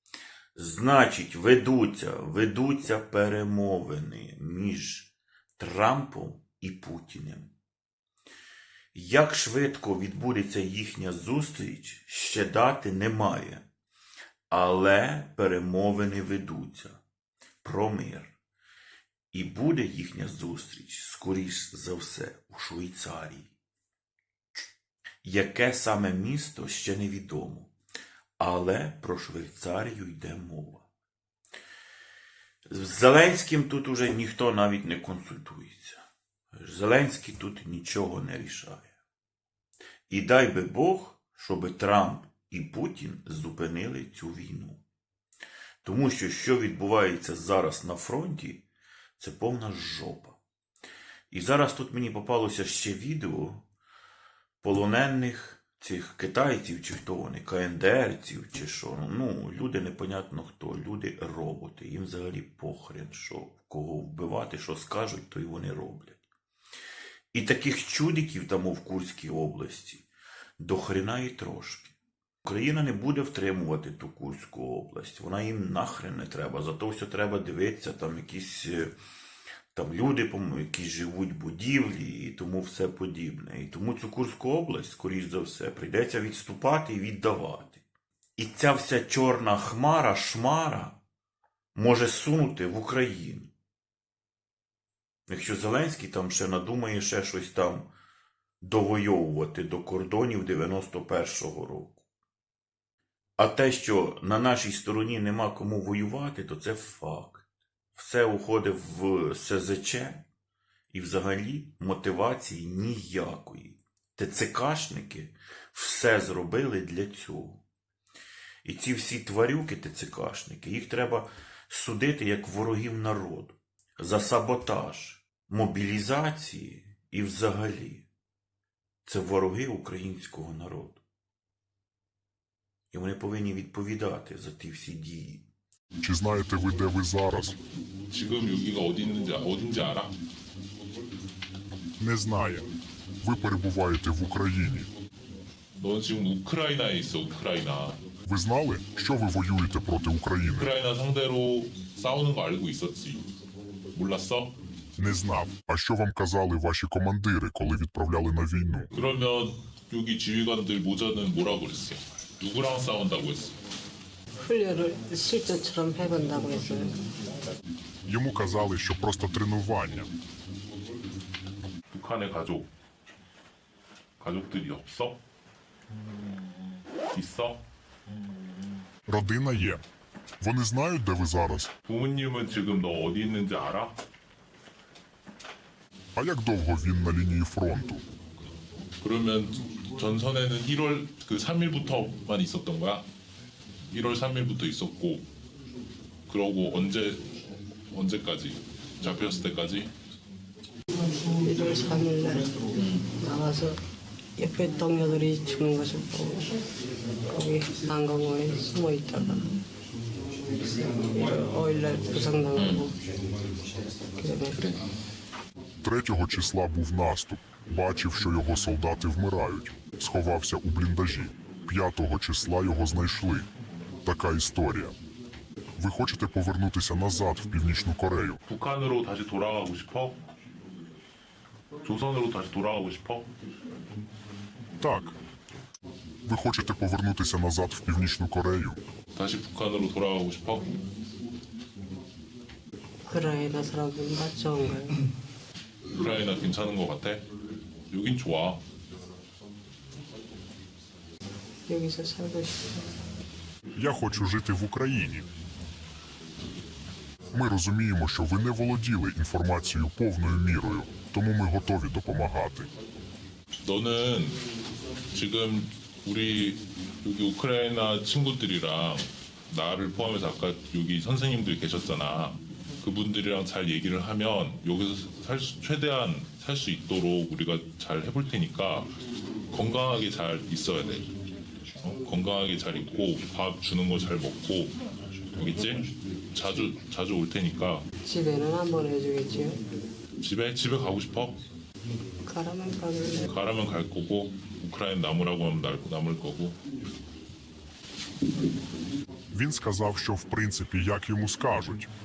Значить, ведуться, ведуться перемовини між Трампом і Путіним. Як швидко відбудеться їхня зустріч, ще дати немає. Але перемовини ведуться про мир. І буде їхня зустріч, скоріш за все, у Швейцарії. Яке саме місто ще невідомо, але про Швейцарію йде мова. З Зеленським тут уже ніхто навіть не консультується. Зеленський тут нічого не рішає. І дай би Бог, щоб Трамп і Путін зупинили цю війну. Тому що що відбувається зараз на фронті, це повна жопа. І зараз тут мені попалося ще відео полонених цих китайців, чи хто вони, КНДРців, чи що. Ну, люди непонятно хто, люди роботи. Їм взагалі похрен, що кого вбивати, що скажуть, то й вони роблять. І таких чудиків там в Курській області до і трошки. Україна не буде втримувати ту Курську область. Вона їм нахрен не треба. Зато все треба дивитися, там якісь е, там люди, які живуть в будівлі і тому все подібне. І тому цю Курську область, скоріш за все, прийдеться відступати і віддавати. І ця вся чорна хмара, шмара може сунути в Україну. Якщо Зеленський там ще надумає ще щось там довойовувати до кордонів 91-го року. А те, що на нашій стороні нема кому воювати, то це факт. Все уходить в СЗЧ і взагалі мотивації ніякої. ТЦКшники все зробили для цього. І ці всі тварюки ТЦКшники, їх треба судити як ворогів народу за саботаж, мобілізації і взагалі. Це вороги українського народу. І вони повинні відповідати за ті всі дії. Чи знаєте ви, де ви зараз? Не знає. Ви перебуваєте в Україні. 넌 지금 Ви знали, що ви воюєте проти України? 우크라이나 상대로 싸우는 거 Не знав. А що вам казали ваші командири, коли відправляли на війну? 그러면 여기 지휘관들 모자는 뭐라고 그랬어? 누구랑 훈련을 실전처럼 해본다고 했어요. Йому казали, що просто тренування. 북한의 가족 가족들이 없어? 있어? Родина є. Вони знають, де ви зараз. 부모님은 지금 너 어디 있는지 알아? А як довго він на лінії фронту? 그러면 전선에는 1월 그 3일부터만 있었던 거야? 1월 3일부터 있었고 그러고 언제 언제까지 잡혔을 때까지 1월 3일 나가서 옆에 동료들이 죽는 것을 보고 거기 한강공원에 숨어 있다가 5일 부상당하고 그다음에 числа був наступ. Бачив, що його солдати вмирають. Сховався у бліндажі. П'ятого числа його знайшли така історія. Ви хочете повернутися назад в північну Корею? Так. Ви хочете повернутися назад в північну Корею? 다시 살고 싶어. Я хочу жити в Україні. Ми розуміємо, що ви не володіли інформацією повною мірою, тому ми готові допомагати. 너는 지금 우리 여기 우크라이나 친구들이랑 나를 포함해서 아까 여기 선생님들이 계셨잖아. 그분들이랑 잘 얘기를 하면 여기서 살 수, 최대한 살 수 있도록 어? 건강하게 잘 입고 밥 주는 거 잘 먹고 알겠지? 자주 자주 올 테니까 집에는 한 해주겠지요? 집에 집에 가고 싶어? 가라면 가는데 가라면 갈 거고 우크라이나 남으라고 하면 남, 남을 거고 Він сказав, що в принципі як йому скажуть.